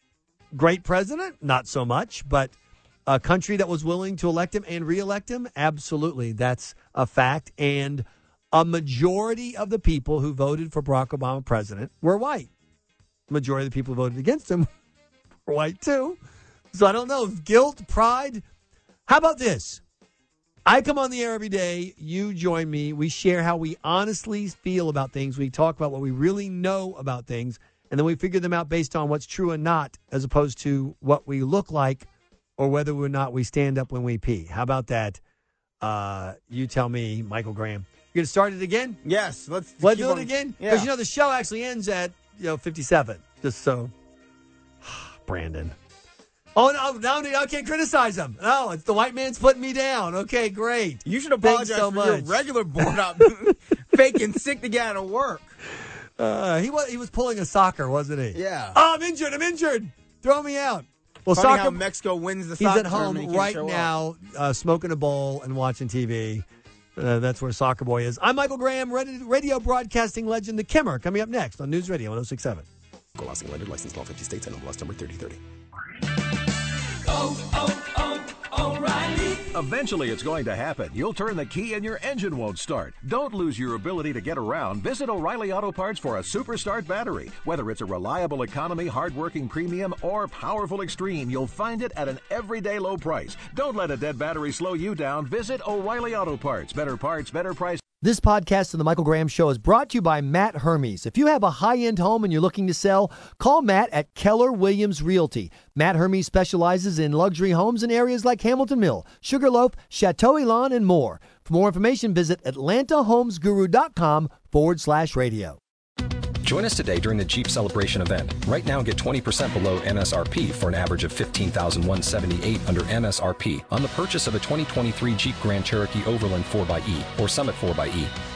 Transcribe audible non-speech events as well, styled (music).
great president, not so much, but a country that was willing to elect him and reelect him, absolutely. That's a fact. And a majority of the people who voted for Barack Obama president were white. majority of the people who voted against him (laughs) were white too. So I don't know. Guilt, pride. How about this? I come on the air every day. You join me. We share how we honestly feel about things. We talk about what we really know about things, and then we figure them out based on what's true and not, as opposed to what we look like or whether or not we stand up when we pee. How about that? Uh, you tell me, Michael Graham. You're gonna start it again? Yes. Let's Let's do it on- again Yeah. because you know the show actually ends at you know 57. Just so, (sighs) Brandon. Oh no! No, I can't criticize him. No, it's the white man's putting me down. Okay, great. You should Thanks apologize so for your much. regular (laughs) board up, (laughs) faking sick to get out of work. Uh, he was he was pulling a soccer, wasn't he? Yeah. Oh, I'm injured. I'm injured. Throw me out. Well, Funny soccer. how Mexico wins the he's soccer at home he right now, uh, smoking a bowl and watching TV. Uh, that's where Soccer Boy is. I'm Michael Graham, radio, radio broadcasting legend, The Kimmer, coming up next on News Radio 1067. Colasing Lender, license in all 50 states, and MLS number 3030. Eventually, it's going to happen. You'll turn the key and your engine won't start. Don't lose your ability to get around. Visit O'Reilly Auto Parts for a Super Start battery. Whether it's a reliable economy, hardworking premium, or powerful extreme, you'll find it at an everyday low price. Don't let a dead battery slow you down. Visit O'Reilly Auto Parts. Better parts, better price. This podcast of the Michael Graham Show is brought to you by Matt Hermes. If you have a high end home and you're looking to sell, call Matt at Keller Williams Realty. Matt Hermes specializes in luxury homes in areas like Hamilton Mill, Sugarloaf, Chateau Elan, and more. For more information, visit AtlantaHomesGuru.com forward slash radio. Join us today during the Jeep Celebration event. Right now, get 20% below MSRP for an average of 15178 under MSRP on the purchase of a 2023 Jeep Grand Cherokee Overland 4xE or Summit 4xE.